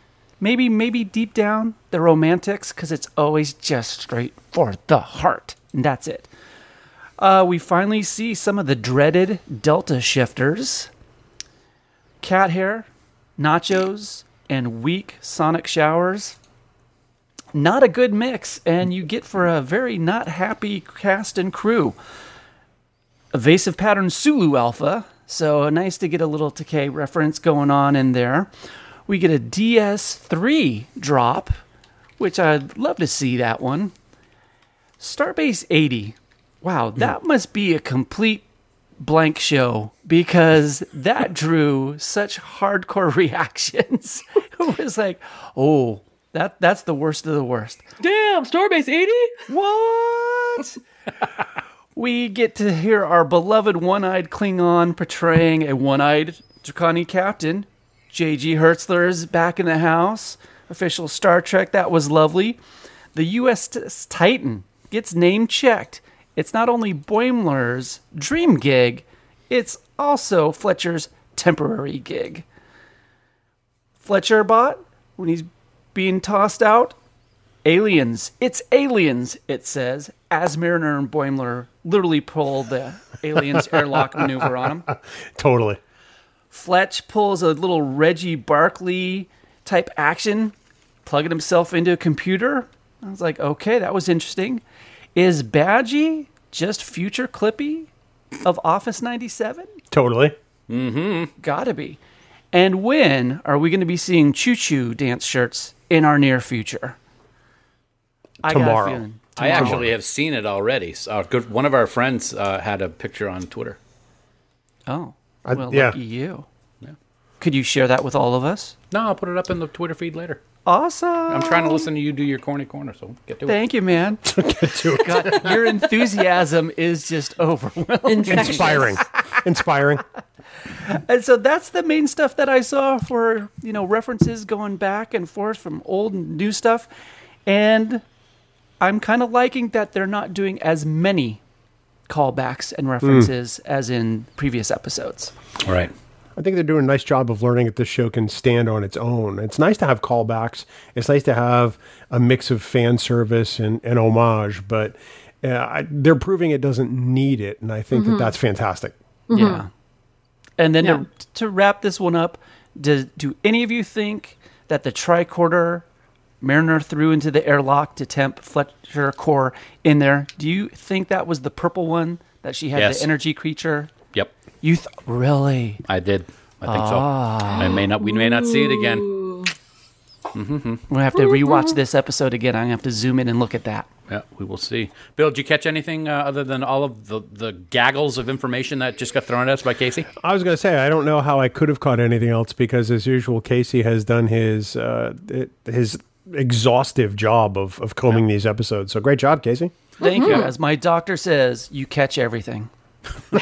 Maybe, maybe deep down, they're romantics because it's always just straight for the heart. And that's it. Uh, we finally see some of the dreaded Delta shifters. Cat hair, nachos, and weak sonic showers. Not a good mix, and you get for a very not happy cast and crew. Evasive pattern Sulu Alpha, so nice to get a little Takei reference going on in there. We get a DS3 drop, which I'd love to see that one. Starbase 80. Wow, hmm. that must be a complete blank show because that drew such hardcore reactions. it was like, oh, that that's the worst of the worst. Damn, Starbase 80? What? we get to hear our beloved one-eyed Klingon portraying a one-eyed Draconi captain. J.G. Hertzler is back in the house. Official Star Trek. That was lovely. The USS Titan gets name checked. It's not only Boimler's dream gig, it's also Fletcher's temporary gig. Fletcher bot, when he's being tossed out, aliens. It's aliens, it says, as Mariner and Boimler literally pull the aliens airlock maneuver on him. Totally. Fletch pulls a little Reggie Barclay type action, plugging himself into a computer. I was like, okay, that was interesting. Is Badgie just future Clippy of Office 97? Totally. Mm-hmm. Gotta be. And when are we going to be seeing Choo Choo dance shirts in our near future? I got a Tomorrow. I actually have seen it already. So, uh, good, one of our friends uh, had a picture on Twitter. Oh, I- well, yeah. lucky you. Could you share that with all of us? No, I'll put it up in the Twitter feed later. Awesome. I'm trying to listen to you do your corny corner, so get to it. Thank you, man. Get to God, your enthusiasm is just overwhelming. Inspiring. Inspiring. And so that's the main stuff that I saw for, you know, references going back and forth from old and new stuff. And I'm kind of liking that they're not doing as many callbacks and references hmm. as in previous episodes. All right. I think they're doing a nice job of learning that this show can stand on its own. It's nice to have callbacks. It's nice to have a mix of fan service and, and homage, but uh, I, they're proving it doesn't need it, and I think that that's fantastic. Yeah. And then Yeah. to, to wrap this one up, do, do any of you think that the tricorder Mariner threw into the airlock to temp Fletcher core in there? Do you think that was the purple one that she had Yes. the energy creature? Yep. You th- really? I did. I think so. I may not. We may not see it again. I'm gonna have to rewatch this episode again. I'm gonna have to zoom in and look at that. Yeah, we will see. Bill, did you catch anything uh, other than all of the, the gaggles of information that just got thrown at us by Kasey? I was going to say I don't know how I could have caught anything else because, as usual, Kasey has done his uh, it- his exhaustive job of, of combing these episodes. So great job, Kasey. Thank you. As my doctor says, you catch everything.